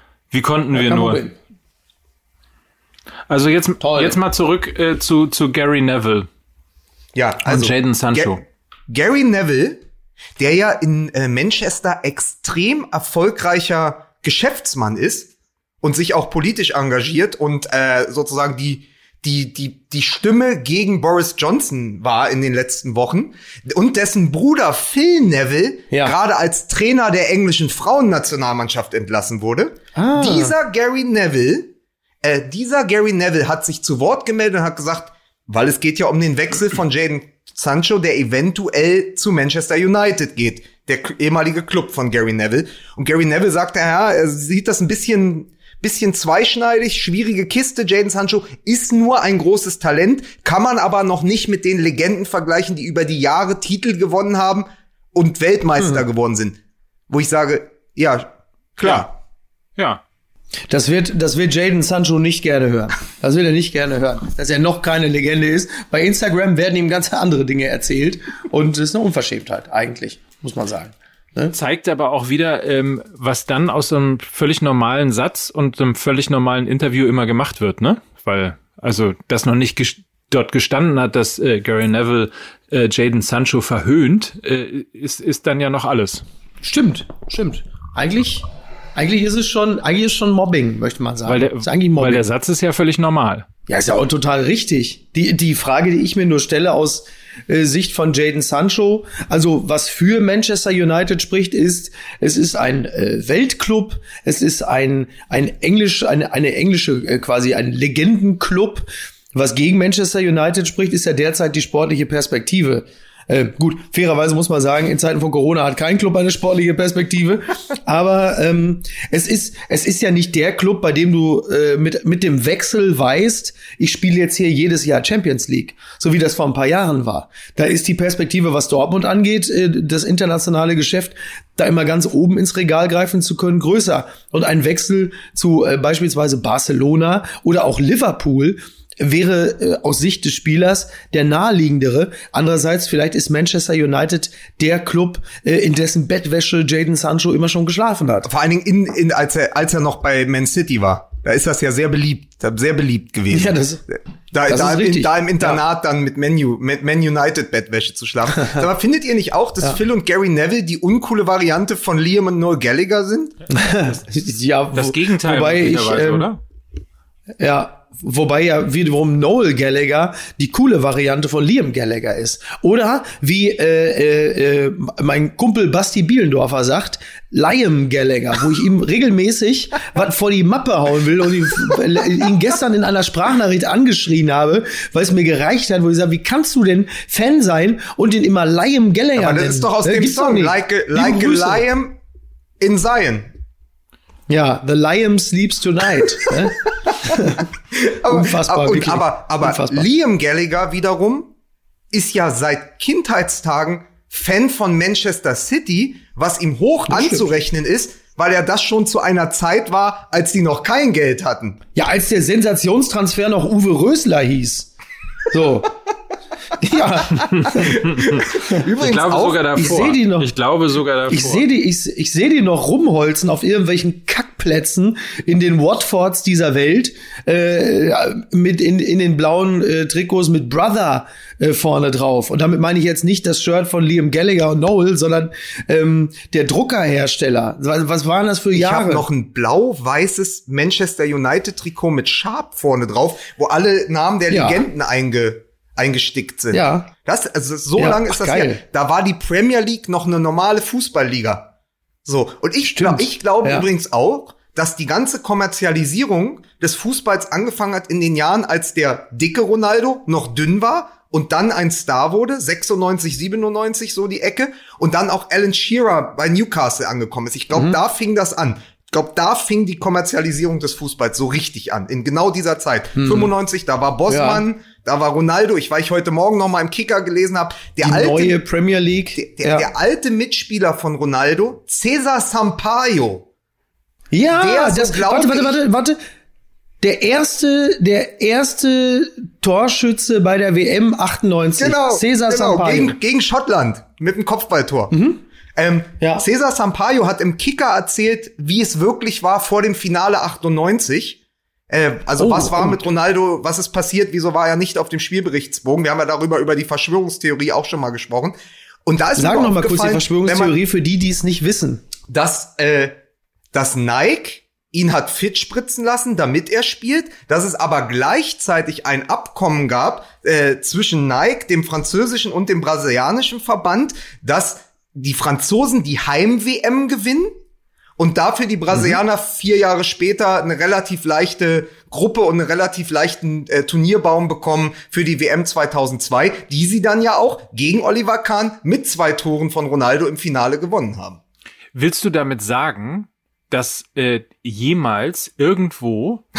Wie konnten wir Kein nur? Problem. Also jetzt, Toll. jetzt mal zurück äh, zu, zu Gary Neville. Ja, also Jaden Sancho. Ga- Gary Neville, der ja in äh, Manchester extrem erfolgreicher Geschäftsmann ist und sich auch politisch engagiert und äh, sozusagen die die die die Stimme gegen Boris Johnson war in den letzten Wochen und dessen Bruder Phil Neville Ja. gerade als Trainer der englischen Frauennationalmannschaft entlassen wurde. Ah. Dieser Gary Neville äh, dieser Gary Neville hat sich zu Wort gemeldet und hat gesagt, weil es geht ja um den Wechsel von Jaden Sancho, der eventuell zu Manchester United geht, der ehemalige Club von Gary Neville. Und Gary Neville sagte, ja, er sieht das ein bisschen bisschen zweischneidig, schwierige Kiste. Jaden Sancho ist nur ein großes Talent, kann man aber noch nicht mit den Legenden vergleichen, die über die Jahre Titel gewonnen haben und Weltmeister geworden sind. Wo ich sage, ja, klar. Ja. Das wird, das wird Jaden Sancho nicht gerne hören. Das will er nicht gerne hören. Dass er noch keine Legende ist. Bei Instagram werden ihm ganz andere Dinge erzählt. Und das ist eine Unverschämtheit, eigentlich, muss man sagen. Ne? zeigt aber auch wieder, ähm, was dann aus einem völlig normalen Satz und einem völlig normalen Interview immer gemacht wird, ne? Weil, also, das noch nicht ges dort gestanden hat, dass äh, Gary Neville äh, Jaden Sancho verhöhnt, äh, ist, ist dann ja noch alles. Stimmt, stimmt. Eigentlich, eigentlich ist es schon, eigentlich ist schon Mobbing, möchte man sagen. Weil der, ist eigentlich weil Mobbing. der Satz ist ja völlig normal. Ja, ist ja auch total richtig. Die, die Frage, die ich mir nur stelle aus äh, Sicht von Jaden Sancho, also was für Manchester United spricht, ist, es ist ein äh, Weltclub, es ist ein, ein englisch, eine, eine englische, äh, quasi ein Legendenclub. Was gegen Manchester United spricht, ist ja derzeit die sportliche Perspektive. Äh, gut, fairerweise muss man sagen, in Zeiten von Corona hat kein Club eine sportliche Perspektive. Aber ähm, es ist es ist ja nicht der Club, bei dem du äh, mit mit dem Wechsel weißt, ich spiele jetzt hier jedes Jahr Champions League, so wie das vor ein paar Jahren war. Da ist die Perspektive, was Dortmund angeht, äh, das internationale Geschäft, da immer ganz oben ins Regal greifen zu können, größer. Und ein Wechsel zu äh, beispielsweise Barcelona oder auch Liverpool wäre äh, aus Sicht des Spielers der naheliegendere. Andererseits, vielleicht ist Manchester United der Club, äh, in dessen Bettwäsche Jaden Sancho immer schon geschlafen hat. Vor allen Dingen in, in, als er, als er noch bei Man City war. Da ist das ja sehr beliebt, sehr beliebt gewesen. Ja, das- da, das da, richtig. da im Internat dann mit Menu, mit Man United Bettwäsche zu schlafen. Aber findet ihr nicht auch, dass Phil und Gary Neville die uncoole Variante von Liam und Noel Gallagher sind? ja, Das wo- Gegenteil wobei ich, ähm, oder? Ja, wobei ja wiederum Noel Gallagher die coole Variante von Liam Gallagher ist. Oder wie äh, äh, äh, mein Kumpel Basti Bielendorfer sagt, Liam Gallagher, wo ich ihm regelmäßig was vor die Mappe hauen will und ihn, ihn gestern in einer Sprachnachricht angeschrien habe, weil es mir gereicht hat, wo ich sage, wie kannst du denn Fan sein und ihn immer Liam Gallagher Aber das nennen? ist doch aus Äh, dem Song, like a, like a lion in Zion. Ja, The Liam Sleeps Tonight. Aber, Unfassbar, aber, und, aber, aber Unfassbar. Liam Gallagher wiederum ist ja seit Kindheitstagen Fan von Manchester City, was ihm hoch stimmt. anzurechnen ist, weil er das schon zu einer Zeit war, als die noch kein Geld hatten. Ja, als der Sensationstransfer noch Uwe Rösler hieß. So. ja, Übrigens Ich glaube auch, sogar davor. ich seh die noch. Ich glaube sogar davor. ich sehe die, ich, ich sehe die noch rumholzen auf irgendwelchen Kackplätzen in den Watfords dieser Welt äh, mit in, in den blauen äh, Trikots mit Brother äh, vorne drauf. Und damit meine ich jetzt nicht das Shirt von Liam Gallagher und Noel, sondern ähm, der Druckerhersteller. Was, was waren das für ich Jahre? habe noch ein blau-weißes Manchester United Trikot mit Sharp vorne drauf, wo alle Namen der Ja. Legenden einge, eingestickt sind. Ja. Das, also so Ja, lange ist ach, das geil. her. Da war die Premier League noch eine normale Fußballliga. So. Und ich, Stimmt. glaub, ich glaube Ja. übrigens auch, dass die ganze Kommerzialisierung des Fußballs angefangen hat in den Jahren, als der dicke Ronaldo noch dünn war und dann ein Star wurde, 96, 97 so die Ecke und dann auch Alan Shearer bei Newcastle angekommen ist. Ich Mhm. glaube, da fing das an. Ich glaube, da fing die Kommerzialisierung des Fußballs so richtig an, in genau dieser Zeit. Mhm. 95, da war Bosman, da war Ronaldo, ich, weil ich heute Morgen noch mal im Kicker gelesen habe, der die alte neue Premier League. der, ja. der alte Mitspieler von Ronaldo, Cesar Sampaio. Ja, Der, so das, glaub warte, warte, warte, warte. Der erste, der erste Torschütze bei der WM 98. Genau, Cesar genau Sampaio. gegen, gegen Schottland mit dem Kopfballtor. Ähm, Ja. Cesar Sampaio hat im Kicker erzählt, wie es wirklich war vor dem Finale 98. Äh, also Oh, was war oh. mit Ronaldo, was ist passiert, wieso war er nicht auf dem Spielberichtsbogen? Wir haben ja darüber über die Verschwörungstheorie auch schon mal gesprochen. Und da ist Sag noch mal kurz die wenn man- Verschwörungstheorie für die, die es nicht wissen. dass, äh, dass Nike ihn hat fit spritzen lassen, damit er spielt, dass es aber gleichzeitig ein Abkommen gab äh, zwischen Nike, dem französischen und dem brasilianischen Verband, dass die Franzosen die Heim-WM gewinnen und dafür die Brasilianer vier Jahre später eine relativ leichte Gruppe und einen relativ leichten äh, Turnierbaum bekommen für die WM 2002, die sie dann ja auch gegen Oliver Kahn mit zwei Toren von Ronaldo im Finale gewonnen haben. Willst du damit sagen, dass äh, jemals irgendwo